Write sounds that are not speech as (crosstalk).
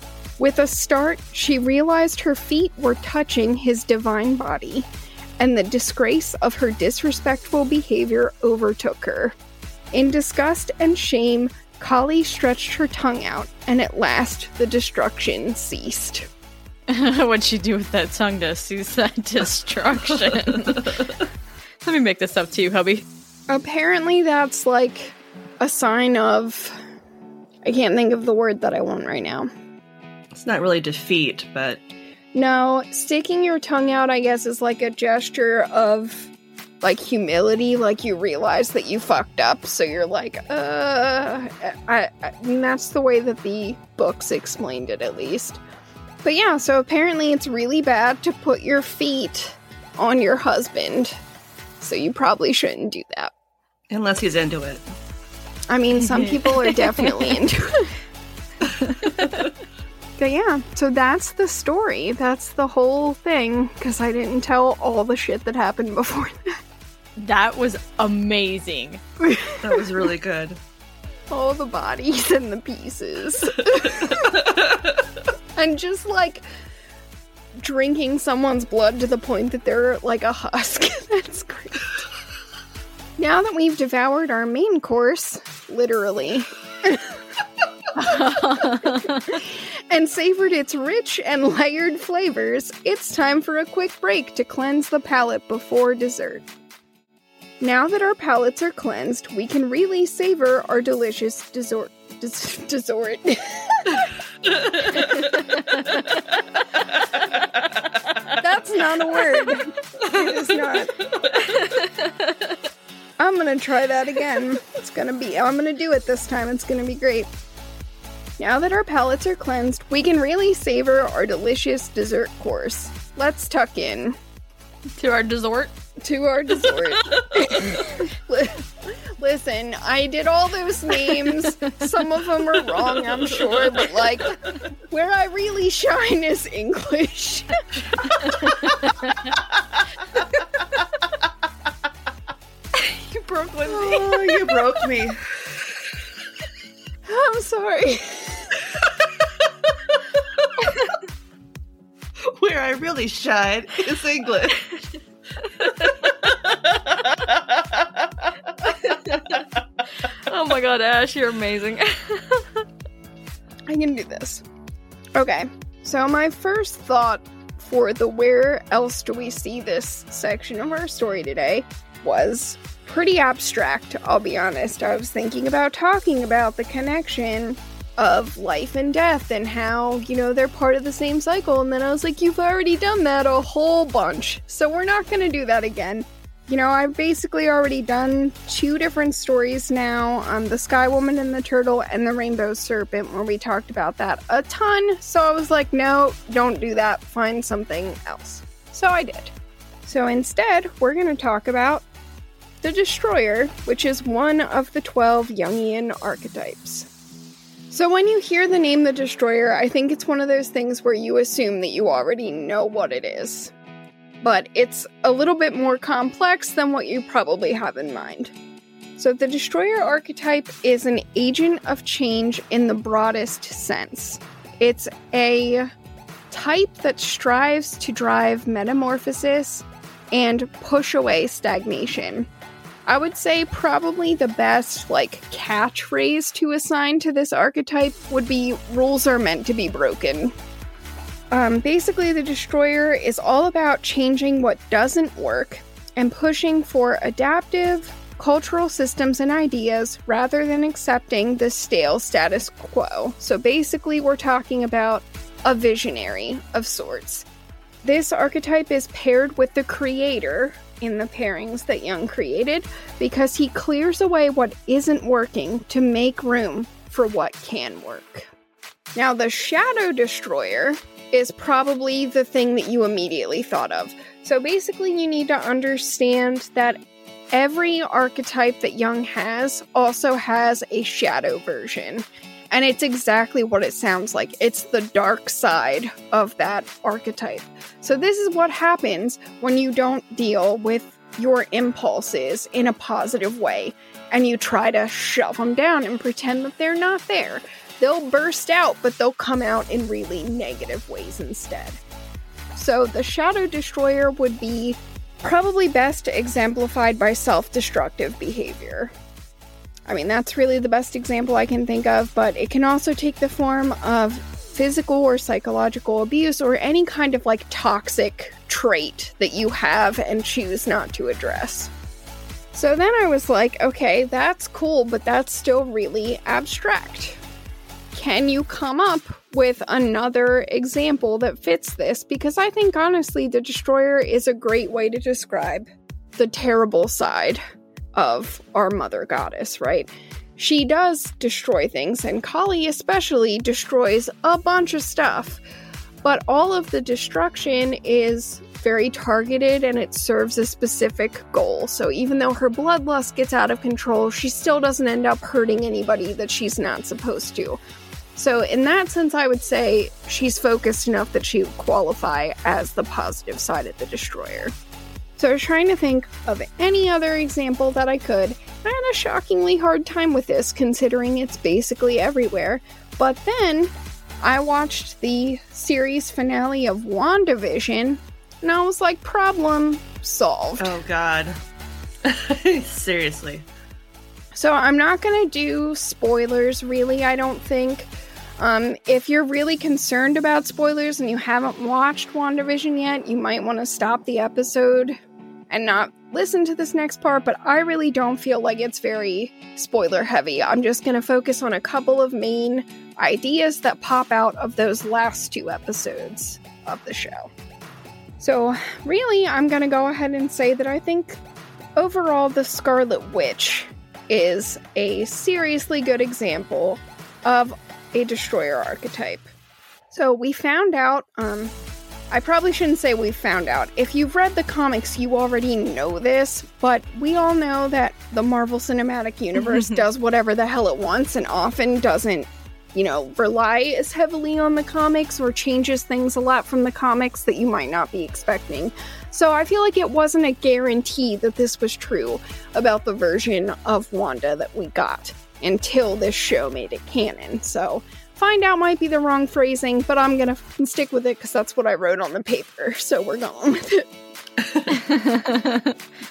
With a start, she realized her feet were touching his divine body, and the disgrace of her disrespectful behavior overtook her. In disgust and shame, Kali stretched her tongue out, and at last the destruction ceased. (laughs) What'd she do with that tongue to cease that (laughs) destruction? (laughs) Let me make this up to you, hubby. Apparently, that's like a sign of. I can't think of the word that I want right now. It's not really defeat, but No, sticking your tongue out, I guess, is like a gesture of like humility, like you realize that you fucked up, so you're like, uh, I, I and that's the way that the books explained it, at least. But yeah, so apparently it's really bad to put your feet on your husband, so you probably shouldn't do that. unless he's into it. I mean, some (laughs) people are definitely into it. (laughs) but yeah, so that's the story. That's the whole thing, because I didn't tell all the shit that happened before that. That was amazing. That was really good. (laughs) All the bodies and the pieces. (laughs) and just like drinking someone's blood to the point that they're like a husk. (laughs) That's great. Now that we've devoured our main course, literally, and savored its rich and layered flavors, it's time for a quick break to cleanse the palate before dessert. Now that our palates are cleansed, we can really savor our delicious dessert. Des- (laughs) dessert. That's not a word. It is not. (laughs) I'm gonna try that again. It's gonna be, I'm gonna do it this time. It's gonna be great. Now that our palates are cleansed, we can really savor our delicious dessert course. Let's tuck in. To our dessert? To our dessert. (laughs) Listen, I did all those names. Some of them are wrong, I'm sure, but like, where I really shine is English. (laughs) you broke Lindsay. Oh, you broke me. I'm sorry. (laughs) Where I really shine is English. (laughs) oh my god, Ash, you're amazing. (laughs) I can do this. Okay, so my first thought for the where else do we see this section of our story today was pretty abstract, I'll be honest. I was thinking about talking about the connection of life and death and how, you know, they're part of the same cycle. And then I was like, you've already done that a whole bunch. So we're not going to do that again. You know, I've basically already done two different stories now um, The Sky Woman and the Turtle and The Rainbow Serpent, where we talked about that a ton. So I was like, no, don't do that. Find something else. So I did. So instead, we're going to talk about the Destroyer, which is one of the 12 Jungian archetypes. So, when you hear the name the Destroyer, I think it's one of those things where you assume that you already know what it is. But it's a little bit more complex than what you probably have in mind. So, the Destroyer archetype is an agent of change in the broadest sense. It's a type that strives to drive metamorphosis and push away stagnation. I would say probably the best like catchphrase to assign to this archetype would be rules are meant to be broken. Um, basically, the destroyer is all about changing what doesn't work and pushing for adaptive cultural systems and ideas rather than accepting the stale status quo. So basically, we're talking about a visionary of sorts. This archetype is paired with the creator, in the pairings that Jung created because he clears away what isn't working to make room for what can work. Now, the Shadow Destroyer is probably the thing that you immediately thought of. So basically, you need to understand that every archetype that Jung has also has a shadow version. And it's exactly what it sounds like. It's the dark side of that archetype. So, this is what happens when you don't deal with your impulses in a positive way and you try to shove them down and pretend that they're not there. They'll burst out, but they'll come out in really negative ways instead. So, the Shadow Destroyer would be probably best exemplified by self destructive behavior. I mean, that's really the best example I can think of, but it can also take the form of physical or psychological abuse or any kind of like toxic trait that you have and choose not to address. So then I was like, okay, that's cool, but that's still really abstract. Can you come up with another example that fits this? Because I think honestly, the Destroyer is a great way to describe the terrible side of our mother goddess, right? She does destroy things, and Kali especially destroys a bunch of stuff. But all of the destruction is very targeted and it serves a specific goal. So even though her bloodlust gets out of control, she still doesn't end up hurting anybody that she's not supposed to. So, in that sense, I would say she's focused enough that she would qualify as the positive side of the destroyer. So I was trying to think of any other example that I could. I had a shockingly hard time with this considering it's basically everywhere. But then I watched the series finale of WandaVision, and I was like, problem solved. Oh God. (laughs) Seriously. So I'm not gonna do spoilers, really. I don't think. Um, if you're really concerned about spoilers and you haven't watched WandaVision yet, you might want to stop the episode and not listen to this next part. But I really don't feel like it's very spoiler heavy. I'm just gonna focus on a couple of main ideas that pop out of those last two episodes of the show. So, really, I'm gonna go ahead and say that I think overall, the Scarlet Witch is a seriously good example of a destroyer archetype. So we found out, um, I probably shouldn't say we found out. If you've read the comics, you already know this, but we all know that the Marvel Cinematic Universe (laughs) does whatever the hell it wants and often doesn't, you know, rely as heavily on the comics or changes things a lot from the comics that you might not be expecting. So I feel like it wasn't a guarantee that this was true about the version of Wanda that we got until this show made it canon. So find out might be the wrong phrasing, but I'm gonna f- stick with it because that's what I wrote on the paper. So we're going with it.